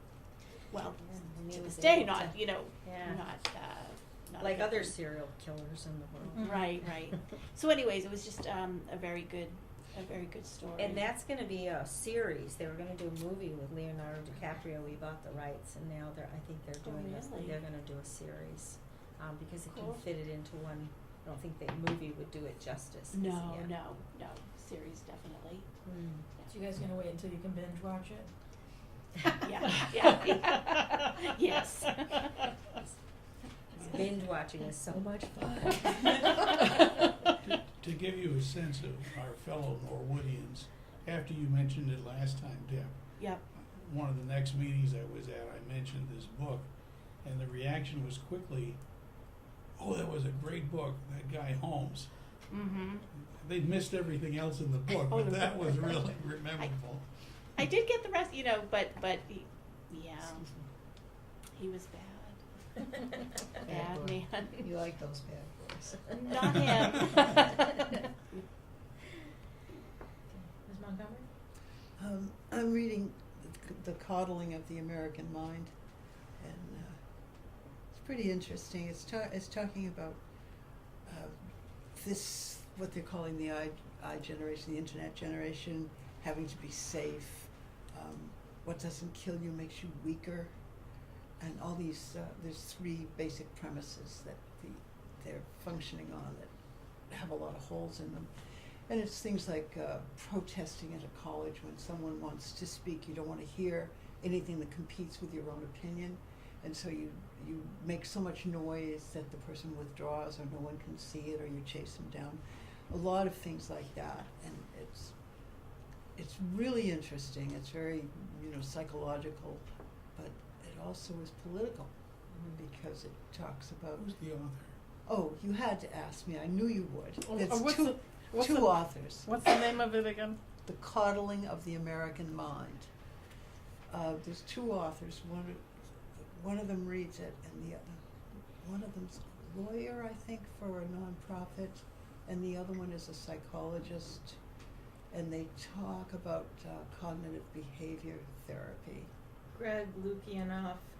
well, Yeah, and he to was this day, able not to- you know, Yeah. not uh, not a Like good other thing. serial killers in the world. Mhm. Right, right. So, anyways, it was just um, a very good, a very good story. And that's going to be a series. They were going to do a movie with Leonardo DiCaprio. We bought the rights, and now they're. I think they're Oh, doing. really? A, they're going to do a series um, because they Cool. can fit it into one. I don't think the movie would do it justice. no, yeah. no, no series definitely. Mm. So you guys gonna wait until you can binge watch it? Yeah, yeah. Yes. Binge watching is so much fun. Right. To give you a sense of our fellow Norwoodians, after you mentioned it last time, Deb, Yep. one of the next meetings I was at, I mentioned this book, and the reaction was quickly, "Oh, that was a great book, that guy Holmes." Mm-hmm. They'd missed everything else in the book, Oh, but the- that was really memorable. I did get the rest, you know, but but he- yeah, he was bad, Bad bad boy. man. You like those bad boys. Not him. Ms. Montgomery? Um, I'm reading The Coddling of the American Mind, and uh, it's pretty interesting. It's, ta- it's talking about uh, this, what they're calling the I, I generation, the internet generation, having to be safe. Um, what doesn't kill you makes you weaker. And all these, uh, there's three basic premises that the, they're functioning on that have a lot of holes in them. And it's things like uh, protesting at a college when someone wants to speak, you don't want to hear anything that competes with your own opinion. And so you, you make so much noise that the person withdraws or no one can see it or you chase them down. A lot of things like that. And it's, it's really interesting. It's very, you know, psychological, but it also is political because it talks about, Who's the author? oh, you had to ask me. I knew you Oh, would. uh, It's what's two, the- what's two the- authors. What's the name of it again? The Coddling of the American Mind. Uh, there's two authors. One, one of them reads it, and the other, one of them's a lawyer, I think, for a nonprofit, and the other one is a psychologist. And they talk about uh, cognitive behavior therapy. Greg Lukianoff